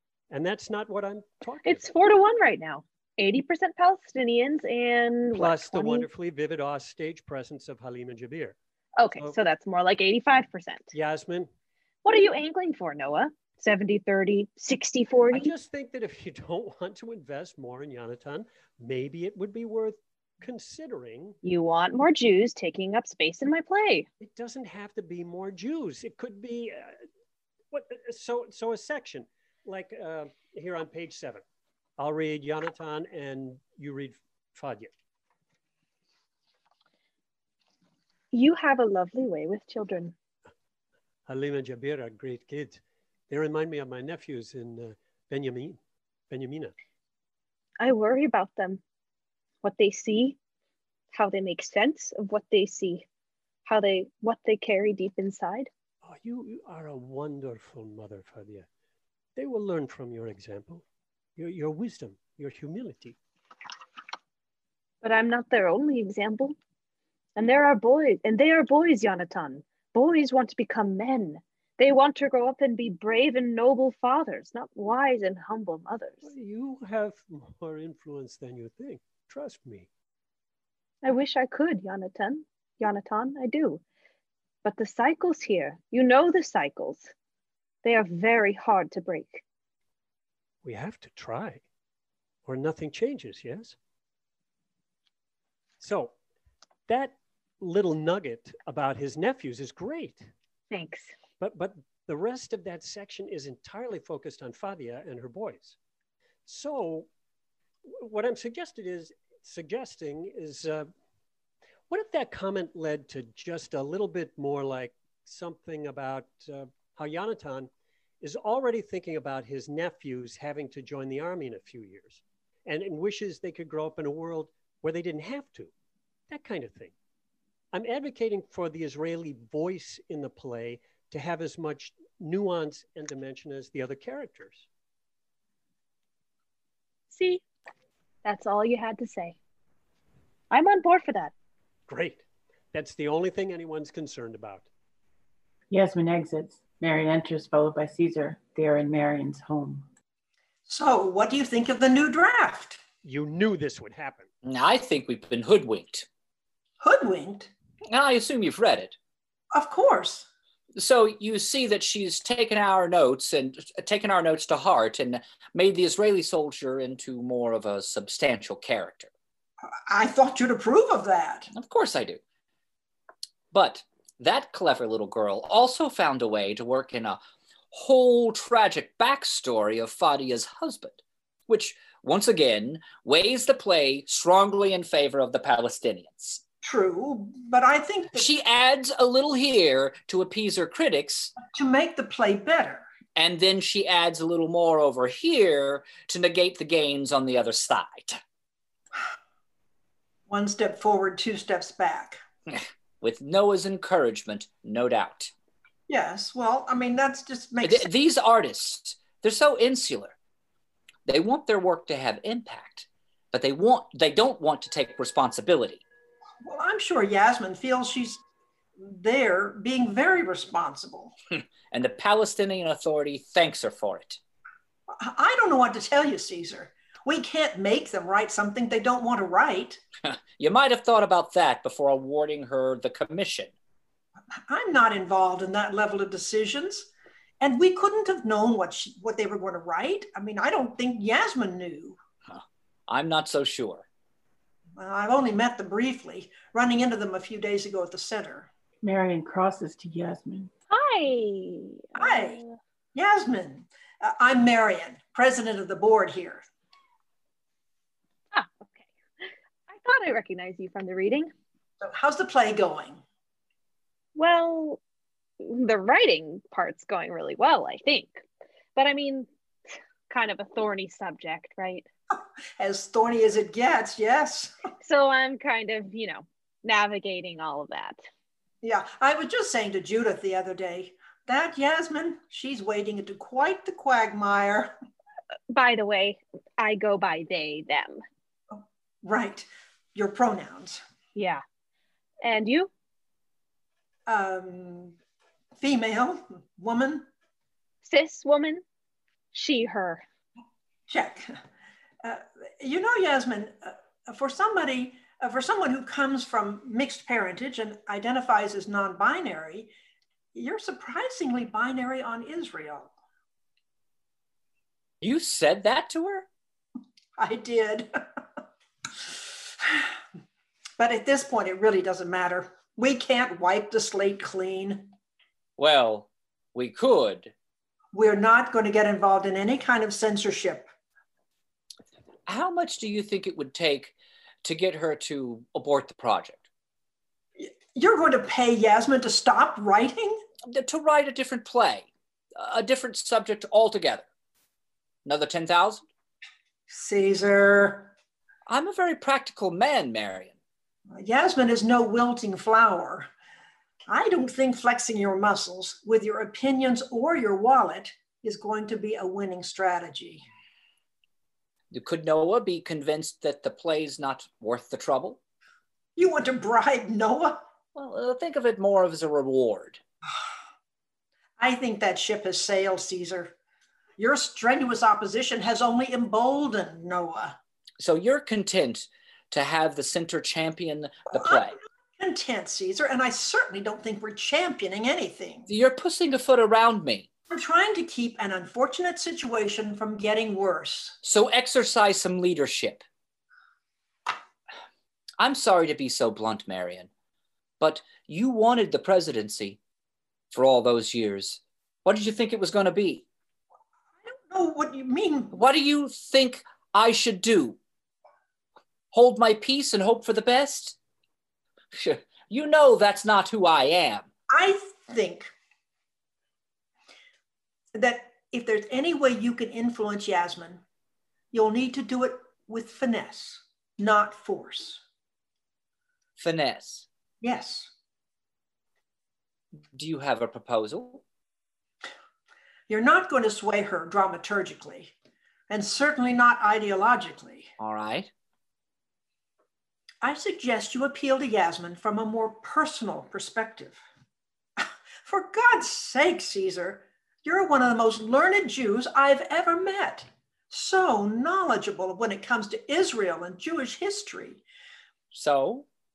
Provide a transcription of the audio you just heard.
And that's not what I'm talking It's about. four to one right now. 80% Palestinians and what, Plus the 20? wonderfully vivid off stage presence of Halima Jabir. Okay, oh. so that's more like 85%. Yasmin, What are you angling for, Noah? 70 30, 60 40? I just think that if you don't want to invest more in Yonatan, maybe it would be worth considering You want more Jews taking up space in my play. it doesn't have to be more Jews. It could be uh, what so so a section like uh, here on page seven. I'll read Yonatan and you read Fadia. You have a lovely way with children. Halim and Jabir are great kids. They remind me of my nephews in uh, Benjamin, Benjamina. I worry about them, what they see, how they make sense of what they see, how they what they carry deep inside. Oh, you, you are a wonderful mother, Fadia. They will learn from your example, your, your wisdom, your humility. But I'm not their only example. And there are boys, and they are boys, Yonatan. Boys want to become men. They want to grow up and be brave and noble fathers, not wise and humble mothers. Well, you have more influence than you think. Trust me. I wish I could, Yonatan. Yonatan, I do. But the cycles here, you know the cycles. They are very hard to break. We have to try, or nothing changes, yes? So, that little nugget about his nephews is great, Thanks. but, but the rest of that section is entirely focused on Fadia and her boys. So, wh- what I'm suggested is, suggesting is uh, what if that comment led to just a little bit more like something about uh, how Yonatan is already thinking about his nephews having to join the army in a few years and, and wishes they could grow up in a world where they didn't have to. That kind of thing. I'm advocating for the Israeli voice in the play to have as much nuance and dimension as the other characters. See? That's all you had to say. I'm on board for that. Great. That's the only thing anyone's concerned about. Yasmin exits. Marion enters, followed by Caesar. They are in Marion's home. So, what do you think of the new draft? You knew this would happen. I think we've been hoodwinked. Hoodwinked? I assume you've read it. Of course. So you see that she's taken our notes and taken our notes to heart and made the Israeli soldier into more of a substantial character. I thought you'd approve of that. Of course I do. But that clever little girl also found a way to work in a whole tragic backstory of Fadia's husband, which once again weighs the play strongly in favor of the Palestinians. True, but I think that She adds a little here to appease her critics, to make the play better. and then she adds a little more over here to negate the gains on the other side. One step forward, two steps back. With Noah's encouragement, no doubt. Yes, well, I mean, that's just makes Th- sense. these artists they're so insular they want their work to have impact but they want they don't want to take responsibility Well, I'm sure Yasmin feels she's there being very responsible. and the palestinian authority thanks her for it I I don't know what to tell you, Caesar. We can't make them write something they don't want to write. you might have thought about that before awarding her the commission I'm not involved in that level of decisions. And we couldn't have known what she, what they were going to write. I mean, I don't think Yasmin knew. i'm not so sure Well, I've only met them briefly, running into them a few days ago at the center. Marion crosses to Yasmin. Hi. Hi. Uh, Yasmin, uh, I'm Marion, president of the board here. ah, okay. I thought I recognized you from the reading. So how's the play going? Well, the writing part's going really well, I think. But I mean, kind of a thorny subject, right? As thorny as it gets, yes. So I'm kind of, you know, navigating all of that. Yeah, I was just saying to Judith the other day that Yasmin, she's wading into quite the quagmire. By the way, I go by they, them. Right, your pronouns. Yeah. And you? Um, female, woman, Cis woman? She, her. check. Uh, you know, Yasmin, uh, for somebody, uh, for someone who comes from mixed parentage and identifies as non-binary, you're surprisingly binary on Israel. you said that to her I did. but at this point, it really doesn't matter. We can't wipe the slate clean. well we could We're not going to get involved in any kind of censorship. how much do you think it would take to get her to abort the project You're going to pay Yasmin to stop writing? to write a different play a different subject altogether another 10000 Caesar. I'm a very practical man, Marion. Yasmin is no wilting flower. I don't think flexing your muscles with your opinions or your wallet is going to be a winning strategy. Could Noah be convinced that the play's not worth the trouble? You want to bribe Noah? Well, uh, think of it more as a reward. I think that ship has sailed, Caesar. Your strenuous opposition has only emboldened Noah. So you're content to have the center champion the I'm play. not content, Caesar, and I certainly don't think we're championing anything. You're pushing a foot around me. We're trying to keep an unfortunate situation from getting worse. So exercise some leadership. I'm sorry to be so blunt, Marion, but you wanted the presidency for all those years. What did you think it was going to be? I don't know what you mean. What do you think I should do? Hold my peace and hope for the best? Sure. You know that's not who I am. I think that if there's any way you can influence Yasmin, you'll need to do it with finesse, not force. Finesse, Yes. do you have a proposal? You're not going to sway her dramaturgically, and certainly not ideologically. All right. I suggest you appeal to Yasmin from a more personal perspective. For God's sake, Caesar, you're one of the most learned Jews I've ever met. so knowledgeable when it comes to Israel and Jewish history. So,